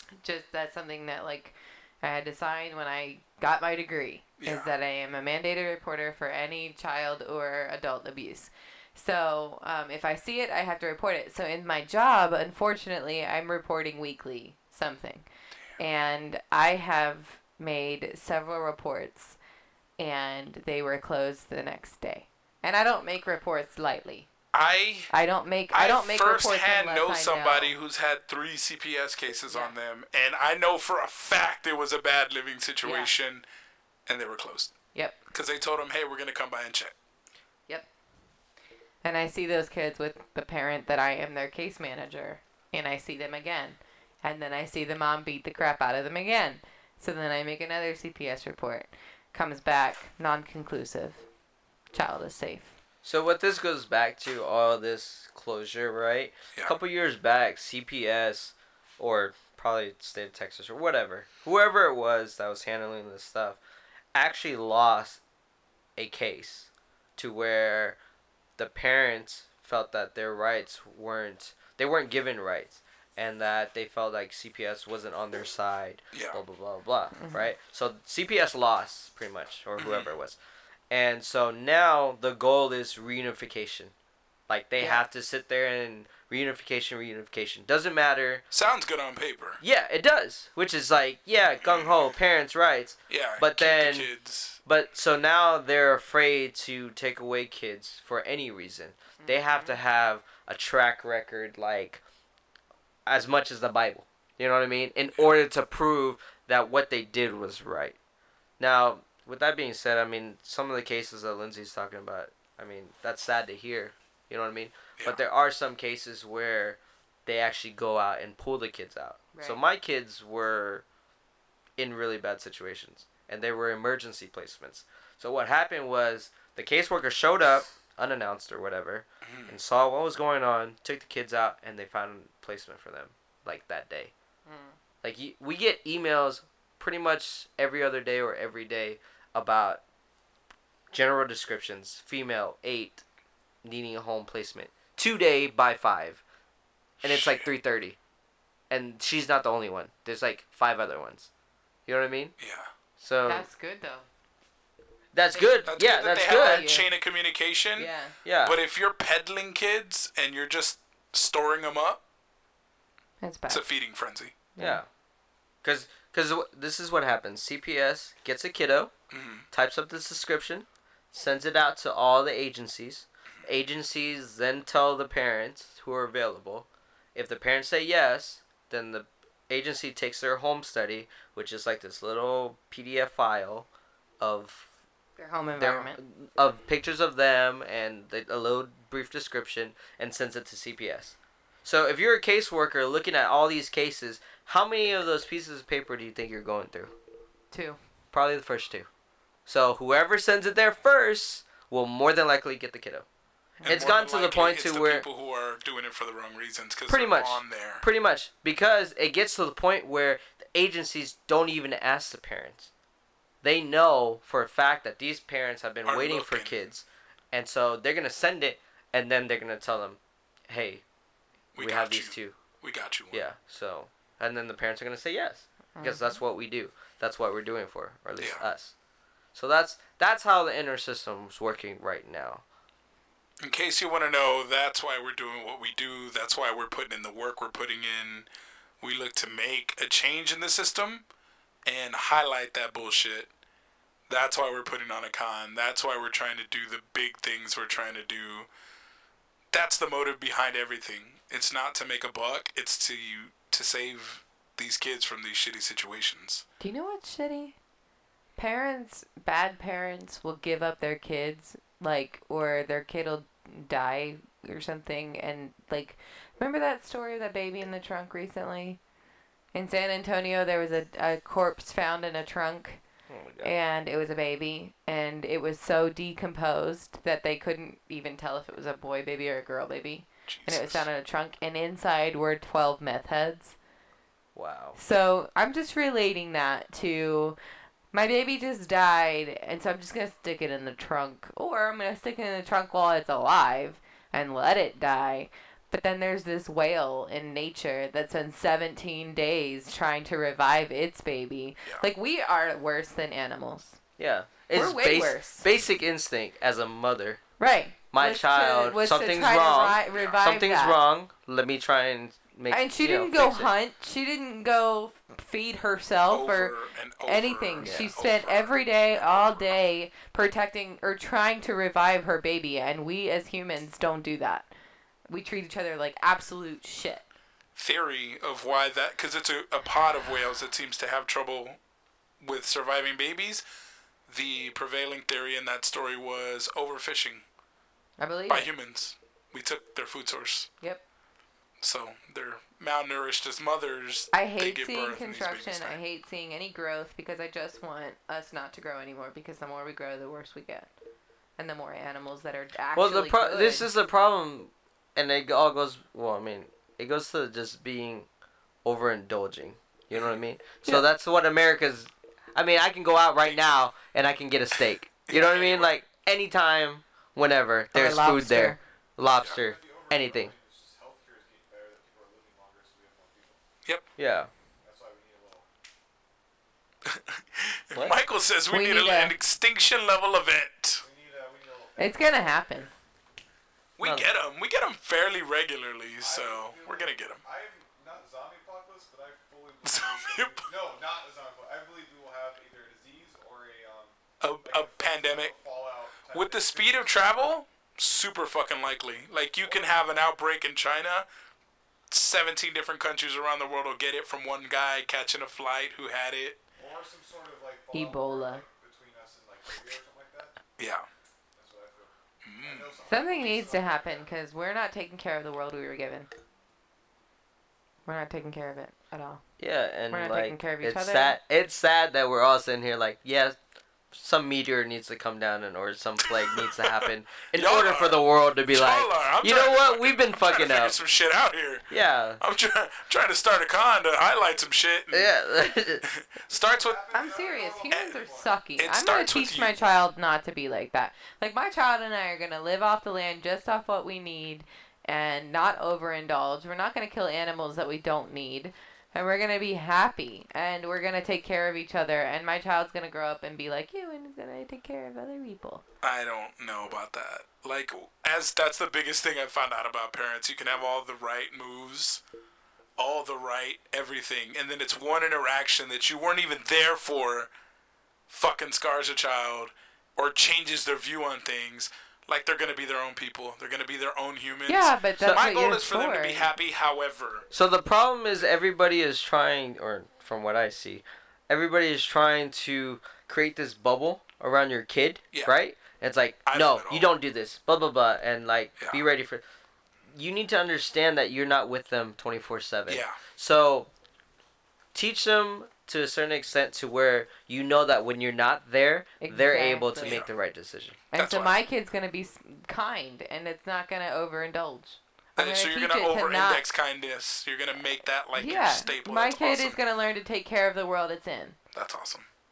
Just that's something that like I had to sign when I got my degree Yeah. is that I am a mandated reporter for any child or adult abuse. So um, if I see it, I have to report it. So in my job, unfortunately, I'm reporting weekly something, and I have made several reports, and they were closed the next day. And I don't make reports lightly. I I don't make. I, I, don't make reports firsthand unless know I somebody who's had three CPS cases on them, and I know for a fact it was a bad living situation, and they were closed Yep. because they told them, "Hey, we're gonna come by and check." Yep. And I see those kids with the parent that I am their case manager, and I see them again, and then I see the mom beat the crap out of them again. So then I make another CPS report. Comes back non-conclusive. Child is safe. So what this goes back to all this closure, right? Yeah. A couple years back, CPS or probably state of Texas or whatever, whoever it was that was handling this stuff, actually lost a case to where the parents felt that their rights weren't they weren't given rights and that they felt like CPS wasn't on their side Yeah. blah blah blah blah right so CPS lost pretty much or whoever it was and so now the goal is reunification like they Yeah. have to sit there and reunification reunification doesn't matter Sounds good on paper. yeah it does which is like yeah gung ho parents rights Yeah. But keep the then- kids. but so now they're afraid to take away kids for any reason. They have to have a track record like as much as the Bible. You know what I mean? In order to prove that what they did was right. Now, with that being said, I mean some of the cases that Lindsay's talking about, I mean, that's sad to hear. You know what I mean? Yeah. But there are some cases where they actually go out and pull the kids out. So Right. my kids were in really bad situations and they were emergency placements. So what happened was the caseworker showed up unannounced or whatever and saw what was going on, took the kids out and they found a placement for them like that day. Mm. Like you, we get emails pretty much every other day or every day about general descriptions, female 8 needing a home placement today by 5. And it's like 3:30 and she's not the only one. There's like five other ones. You know what I mean? Yeah. So that's, That's good though. good. That's yeah, good that that's they have good. that chain of communication. Yeah. Yeah. But if you're peddling kids and you're just storing them up, That's bad. it's a feeding frenzy. yeah. Cuz cuz this is what happens. CPS gets a kiddo, types up this description, sends it out to all the agencies. Agencies then tell the parents who are available. If the parents say yes, then the agency takes their home study, which is like this little PDF file of Their home their- environment. uh, of pictures of them and the, a little brief description and sends it to CPS. So if you're a caseworker looking at all these cases, how many of those pieces of paper do you think you're going through? Two. Probably the first two. So whoever sends it there first will more than likely get the kiddo. And It's more gotten than to the likely, point it's to the where- people who are doing it for the wrong reasons because Pretty they're much. on there. Pretty much because it gets to the point where the agencies don't even ask the parents. They know for a fact that these parents have been Are waiting for looking. kids, and so they're gonna send it, and then they're gonna tell them, "Hey, we, got have you. these two. We got you. One. Yeah. So, and then the parents are gonna say yes because that's Mm-hmm. what we do. That's what we're doing for, or at least Yeah. us. So that's that's how the inner system's working right now. In case you want to know, that's why we're doing what we do. That's why we're putting in the work we're putting in. We look to make a change in the system and highlight that bullshit. That's why we're putting on a con. That's why we're trying to do the big things we're trying to do. That's the motive behind everything. It's not to make a buck, it's to to save these kids from these shitty situations. Do you know what's shitty? Parents, bad parents will give up their kids, like, or their kid will die or something. And, like, remember that story of that baby in the trunk recently? In San Antonio, there was a, a corpse found in a trunk, Oh my and it was a baby, and it was so decomposed that they couldn't even tell if it was a boy baby or a girl baby. And it was Jesus. found in a trunk, and inside were 12 meth heads. Wow. So I'm just relating that to my baby just died, and so I'm just gonna stick it in the trunk, or I'm gonna stick it in the trunk while it's alive and let it die. But then there's this whale in nature that's been 17 days trying to revive its baby. Yeah. Like we are worse than animals, Yeah. We're It's way bas- worse. Basic instinct as a mother. right? My was to- child, was to something's try to wrong. ri- revive Something's that. wrong. Let me try and make. And she you know, didn't go fix it. hunt. She didn't go feed herself or Over and over anything. and She over. spent every day, all day, protecting or trying to revive her baby, and we as humans don't do that. We treat each other like absolute shit. theory of why that because it's a, a pod of whales that seems to have trouble with surviving babies the prevailing theory in that story was overfishing I believe. by it. humans we took their food source Yep. so they're malnourished as mothers I They hate give seeing birth and these babies construction. die. I hate seeing any growth because I just want us not to grow anymore because the more we grow, the worse we get. And the more animals that are actually Well, the pro- good. this is the problem, and it all goes. Well, I mean, it goes to just being overindulging. You know what I mean? So that's what America's. I mean, I can go out right now and I can get a steak. You know what I mean? Like anytime, whenever there's food lobster. there, lobster, anything. It's just healthcare is getting better, that people are living longer, so we have more people. Yeah. That's why we need a little. What? michael says we, We need, need a, a- an extinction level event We need a. We need a little. It's gonna happen. we No. get 'em. get them we get them fairly regularly so we're gonna get them I'm not zombie apocalypse, but I fully believe. Zombie that we- apo- No, not a zombie apocalypse. I believe we will have either a disease or a um. a, like a a pandemic Fallout. type with the thing. speed of travel, super fucking likely. Like you can have an outbreak in China, seventeen different countries around the world will get it from one guy catching a flight who had it. Or some sort of like. fallout Ebola. Between us and like Korea or something like that. Yeah, That's what I feel. I know something. Something needs to happen because we're not taking care of the world we were given. We're not taking care of it at all. Yeah, and We're not like taking care of each it's other. sad. It's sad that we're all sitting here like, yeah, some meteor needs to come down and or some plague needs to happen in Y'all order are- for the world to be like, Y'all are. I'm you trying know to what? fucking- We've trying been to fucking figure up. some shit out here. Yeah, I'm trying trying to start a con to highlight some shit. yeah. Starts with I'm serious. Humans are sucky. It I'm gonna starts with teach you. my child not to be like that. Like my child and I are gonna live off the land, just off what we need, and not overindulge. We're not gonna kill animals that we don't need, and we're gonna be happy, and we're gonna take care of each other. And my child's gonna grow up and be like you, and he's gonna take care of other people. I don't know about that. Like, as that's the biggest thing I found out about parents. You can have all the right moves, all the right everything, and then it's one interaction that you weren't even there for, fucking scars a child, or changes their view on things. Like they're gonna be their own people. They're gonna be their own humans. Yeah, but that's my what goal you're is for them to be for. happy. However, so the problem is everybody is trying, or from what I see, everybody is trying to create this bubble around your kid, Yeah. right? It's like, I no, don't at you all. don't do this, blah blah blah, and like, Yeah. be ready for. You need to understand that you're not with them twenty four seven. yeah, So teach them to a certain extent to where you know that when you're not there, they're able to Exactly. make the right decision. And That's so why- my kid's gonna be s- kind, and it's not gonna overindulge. I'm and so you're teach gonna it to not- over-index kindness. You're gonna make that like your staple. my That's kid awesome. is gonna learn to take care of the world it's in. That's awesome.